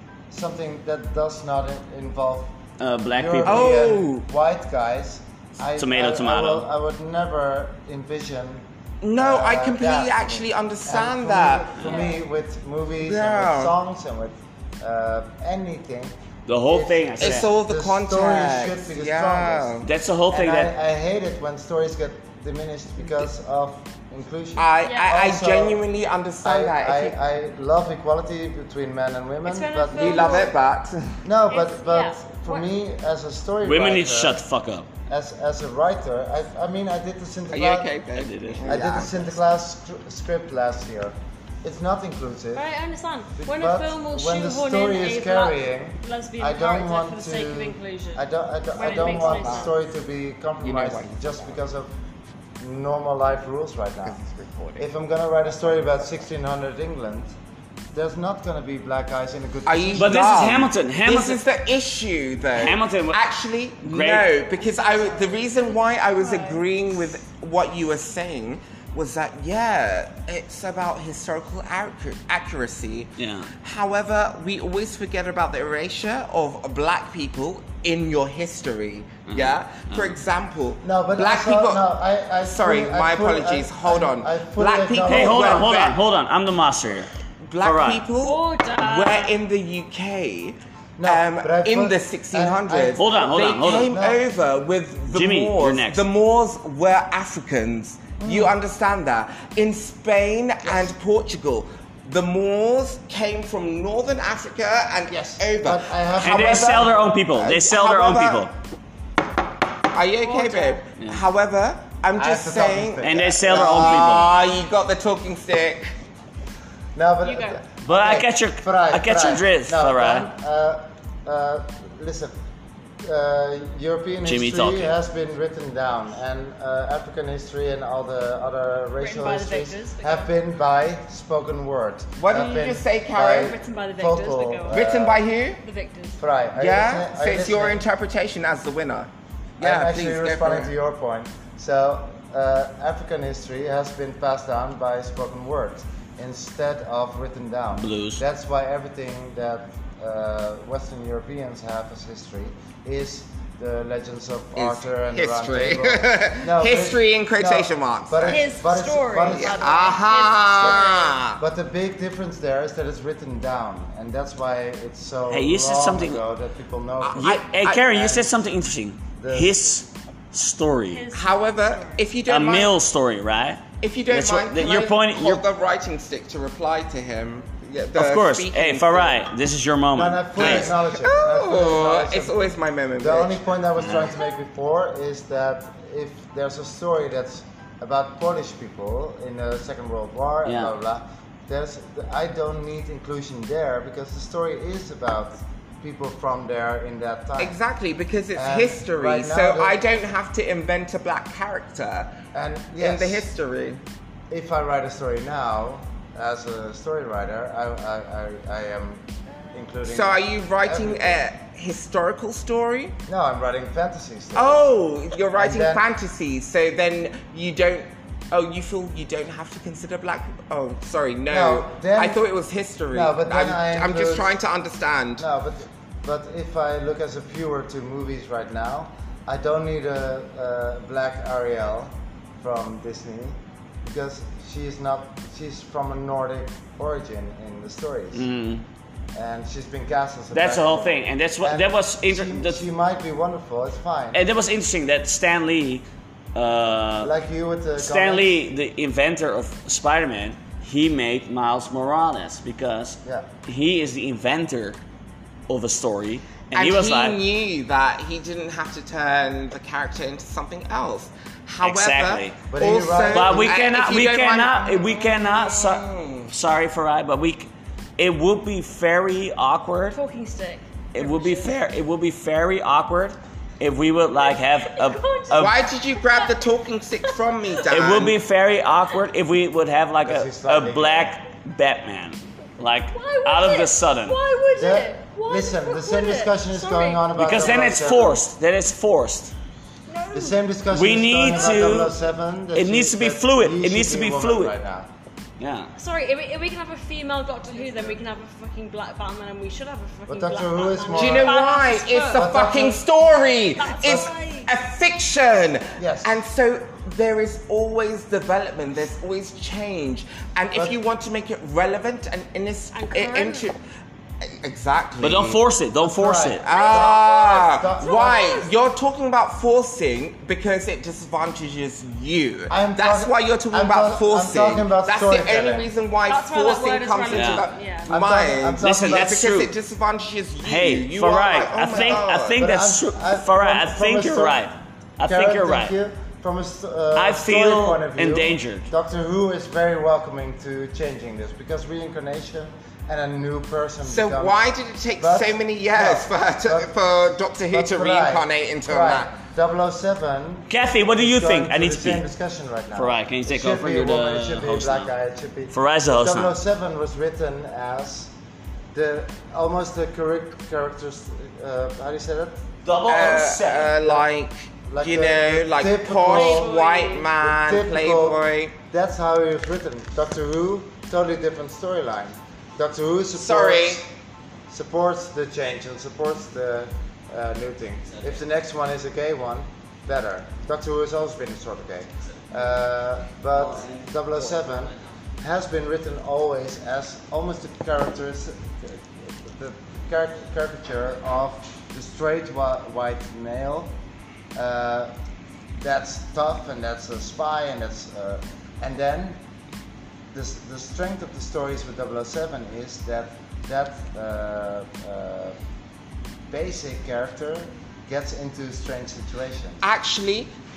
something that does not in- involve Uh, black European people. Oh. white guys, I, Tomato, I, I, tomato. will- I would never envision. No, uh, I completely that. actually And understand for that. Me, for me, with movies Yeah. and with songs and with uh, anything, The whole It's- thing. I It's said. all the, The story context. should be the yeah. strongest. That's the whole thing and that. I, I hate it when stories get diminished because of inclusion. I, I, Also, I genuinely I, understand that. I, If you- I love equality between men and women, It's when I but feel- we love it, but no, but It's- but yeah. for What- me as a story Women writer, need to shut the fuck up. as as a writer, I, I mean I did the are Sinterklaas you okay, I babe? did it. I did the Sinterklaas scr- script last year. It's not inclusive. Right, I understand. But When a film will when the shoehorn in story a is black carrying, lesbian I don't character want for the to. sake of inclusion. I don't. I don't, When I it don't makes want no the sense. story to be compromised why you did just that. because of normal life rules right now. it's recording. If I'm gonna write a story about 1600 England, there's not gonna be black guys in a good. Are position. you But this is dumb? Hamilton. This Hamilton- is the issue, though. Hamilton wa- Actually, Great. no, because I w- the reason why I was agreeing with what you were saying was that yeah, it's about historical accu- accuracy. Yeah. However, we always forget about the erasure of black people in your history. Mm-hmm. Yeah. For example, No, but black also- people. no, I- I sorry, fully- I my fully- apologies. I- hold I- on. I fully black people. Hey, hold on, were hold on, ve- hold on. I'm the master here. Black Farah. people Order. were in the UK No, but I um, in thought- the 1600s. I- Hold on, hold they on, hold on. came No. over with the Jimmy, you're Moors. next. The Moors were Africans. You Mm. understand that? In Spain and Portugal, the Moors came from northern Africa and Yes, over. but I have- And they However- sell their own people. They sell their own people. However- Are you okay, babe? Yeah. However, I'm I just have to talk saying. instead. And they sell their own people. Ah, you got the talking stick. No, but You go. But I Okay, catch your, Farai, I catch your Farai. drift, No, Farah. Dan, uh, uh, listen, uh, European Jimmy history talking. has been written down, and uh, African history and all the other racial by the histories victors, but have been by spoken word. What have did you been just say, Karen? Written by the victors, but vocal, go on. uh, Written by who? the victors. Farai, are you Yeah, listening- so are you it's your listening? interpretation as the winner. I'm Yeah, actually please go for responding it. to your point. So, uh, African history has been passed down by spoken word instead of written down. Blues. That's why everything that uh, Western Europeans have as history is the legends of Is Arthur and history. the Round Table. History in quotation marks. But it's, His but it's- story. but it's- by the way. Aha! but the big difference there is that it's written down, and that's why it's so Hey, you said long something- ago that people know. You, I- hey, I- Karen, you I- said something interesting. The- His story. His- However, if you a don't mind, male story, right? If you don't That's what- mind, the- can your I point- hold your- the writing stick to reply to him. Yeah, the of course. speaking Hey, stick. Farai, this is your moment. And I fully Please. acknowledge it. I fully Oh, acknowledge it's it. always my moment. The bitch. only point I was trying to make before is that if there's a story that's about Polish people in the Second World War, and Yeah. blah blah, blah, there's I don't need inclusion there because the story is about people from there in that time. Exactly, because it's And history, right now so the- I don't have to invent a black character And yes, in the history. if I write a story now as a story writer, I I, I, I am including. So are you writing everything. a historical story? No, I'm writing fantasy stories. Oh, you're writing then- fantasy, so then you don't. Oh, you feel you don't have to consider black. Oh, sorry, no. No, then- I thought it was history. No, but then I'm, I I'm just include- trying to understand. No, but but if I look as a viewer to movies right now, I don't need a, a black Ariel from Disney because she's not she's from a Nordic origin in the stories, and she's been cast as a. Mm. That's black the whole woman. thing, and that's what And that was. Inter- she, that, she might be wonderful. It's fine. and that was interesting that Stan Lee, uh, like you with the Stan comics. Lee, the inventor of Spider-Man, he made Miles Morales because Yeah. he is the inventor of a story, and, and he was like, knew that he didn't have to turn the character into something else. However, Exactly. But he also, writes- But we I- if cannot. you Mm. We don't mind- cannot. we cannot. So, sorry for I, but we. c- It would be very awkward. Talking stick. It would be fair. It would be very awkward if we would like have a. a- Why did you grab the talking stick from me, Dan? it would be very awkward if we would have like Because a, he's a slightly- black Batman, like Why would out of it? the sudden. Why would The- it? Why listen, fuck the same would it? discussion is Sorry. going on about. Because then it's 007. forced. Then it's forced. No. The same discussion. We is need going to- About 007, that it she- needs to be that fluid. he It should needs to a be woman fluid. right now. Yeah. Sorry, if we, if we can have a female Doctor Who, then we can have a fucking black Batman, and we should have a fucking But Doctor black Who is Batman. more- Do you know Badass why? as It's a fuck. But that's fucking not- story. That's It's right. a fiction. Yes. And so there is always development. There's always change. And if But- you want to make it relevant and innis- And i- current. into exactly. But don't force it. Don't force Right. it. Ah, That's- why? You're talking about forcing because it disadvantages you. I'm That's talking- why you're talking I'm talking- about I'm forcing. talking about That's the only storytelling. reason why That's why that forcing word is comes into relevant. that Yeah. Yeah. I'm talking- I'm mind. talking Listen, about- that's because true. it disadvantages you. Hey, you for are right. like, oh I my think I God. think But that's I'm- true. I- For right, from- I from a think you're sto- right. I think Karen, you're thank right. you. From a s- uh, I story feel point of view, endangered. Doctor Who is very welcoming to changing this because reincarnation and a new person. So becomes- why did it take But- so many no, years for her to, but- for Doctor Who but to for right, reincarnate into for a man? right, 007. Kathy, what do you is going think? I through need the to same speak. discussion right now. Farai, can you It take should over? be a You're woman, the it should be host a black now. guy, it should be. Farai's the host now. 007 was written as the almost the correct characters. Uh, how do you say that? Double Uh, uh, like, Like you the know, like typical- posh white The man, typical- playboy. That's how it was written. Doctor Who, totally different storyline. Doctor Who supports Sorry. supports the change and supports the uh, new things. If the next one is a gay one, better. Doctor Who has always been sort of gay, uh, but 007 has been written always as almost the characters, the car- caricature of the straight whi- white male. Uh, that's tough, and that's a spy, and that's uh, and then the, the strength of the stories with 007 is that that uh, uh, basic character gets into strange situations. Actually,